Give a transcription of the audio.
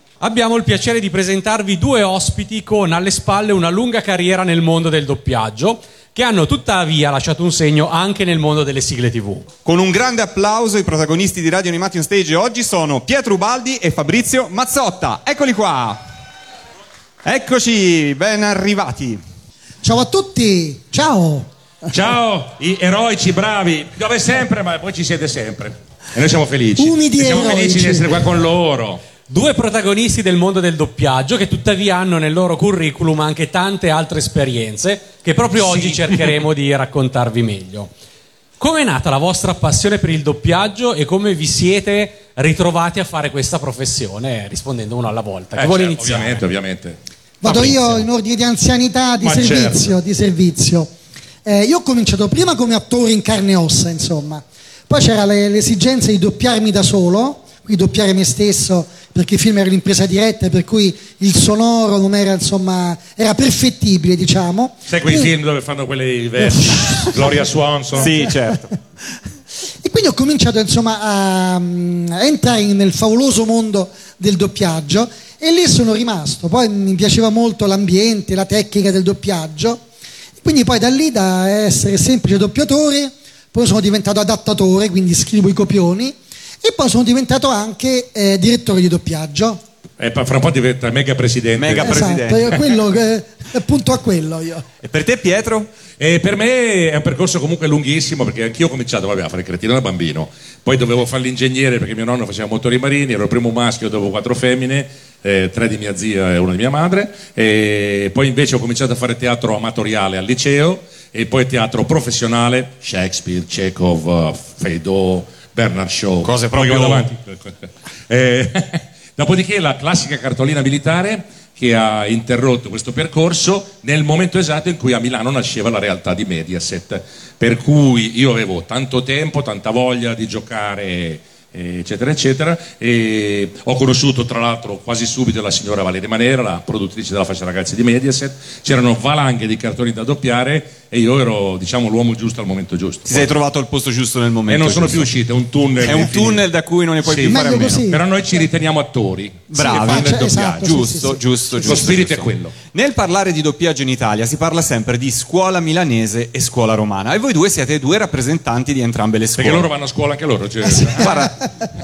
Abbiamo il piacere di presentarvi due ospiti con alle spalle una lunga carriera nel mondo del doppiaggio che hanno tuttavia lasciato un segno anche nel mondo delle sigle TV. Con un grande applauso i protagonisti di Radio Animati on Stage oggi sono Pietro Ubaldi e Fabrizio Mazzotta. Eccoli qua. Eccoci, ben arrivati. Ciao a tutti, ciao. Ciao, i eroici, bravi, dove sempre, ma poi ci siete sempre. E noi siamo felici. Umidi E siamo eroici. felici di essere qua con loro. Due protagonisti del mondo del doppiaggio che tuttavia hanno nel loro curriculum anche tante altre esperienze che proprio oggi cercheremo di raccontarvi meglio. Come è nata la vostra passione per il doppiaggio e come vi siete ritrovati a fare questa professione? Rispondendo uno alla volta. Chi Eh, vuole certo, iniziare? Ovviamente, ovviamente. Vado Fabrizio. io in ordine di anzianità, di Ma servizio. certo. Di servizio. Eh, io ho cominciato prima come attore in carne e ossa, insomma. Poi c'era le- l'esigenza di doppiarmi da solo, quindi doppiare me stesso, perché il film era l'impresa diretta, per cui il sonoro non era, insomma, era perfettibile, diciamo. Sai quei E- film dove fanno quelli versi? Gloria Swanson? Sì, certo. E quindi ho cominciato insomma a, a entrare nel favoloso mondo del doppiaggio e lì sono rimasto. Poi mi piaceva molto l'ambiente, la tecnica del doppiaggio. Quindi poi da lì, da essere semplice doppiatore, poi sono diventato adattatore, quindi scrivo i copioni, e poi sono diventato anche eh, direttore di doppiaggio. E poi fra un po' diventa mega presidente. Mega esatto, presidente. io quello che, appunto a quello io. E per te Pietro? E per me è un percorso comunque lunghissimo perché anch'io ho cominciato vabbè, a fare il cretino da bambino, poi dovevo fare l'ingegnere perché mio nonno faceva motori marini, ero il primo maschio, dopo quattro femmine, eh, tre di mia zia e una di mia madre, e poi invece ho cominciato a fare teatro amatoriale al liceo e poi teatro professionale, Shakespeare, Chekhov, Feydeau, Bernard Shaw. Cose proprio- vado avanti. Eh, dopodiché la classica cartolina militare che ha interrotto questo percorso nel momento esatto in cui a Milano nasceva la realtà di Mediaset, per cui io avevo tanto tempo, tanta voglia di giocare eccetera eccetera e ho conosciuto tra l'altro quasi subito la signora Valeria Manera la produttrice della fascia ragazzi di Mediaset c'erano valanghe di cartoni da doppiare e io ero diciamo l'uomo giusto al momento giusto Ti sei trovato al posto giusto nel e momento. non sono giusto. più uscite, è un tunnel È un infinito. tunnel da cui non ne puoi Sì. più fare a meno. così. Però noi ci riteniamo attori. Bravi. Sì, Cioè, doppiaggio. esatto, Giusto, sì, sì. giusto, Lo giusto. spirito giusto. è quello. Nel parlare di doppiaggio in Italia si parla sempre di scuola milanese e scuola romana e voi due siete due rappresentanti di entrambe le scuole. Perché loro vanno a scuola anche loro. Cioè, Guarda,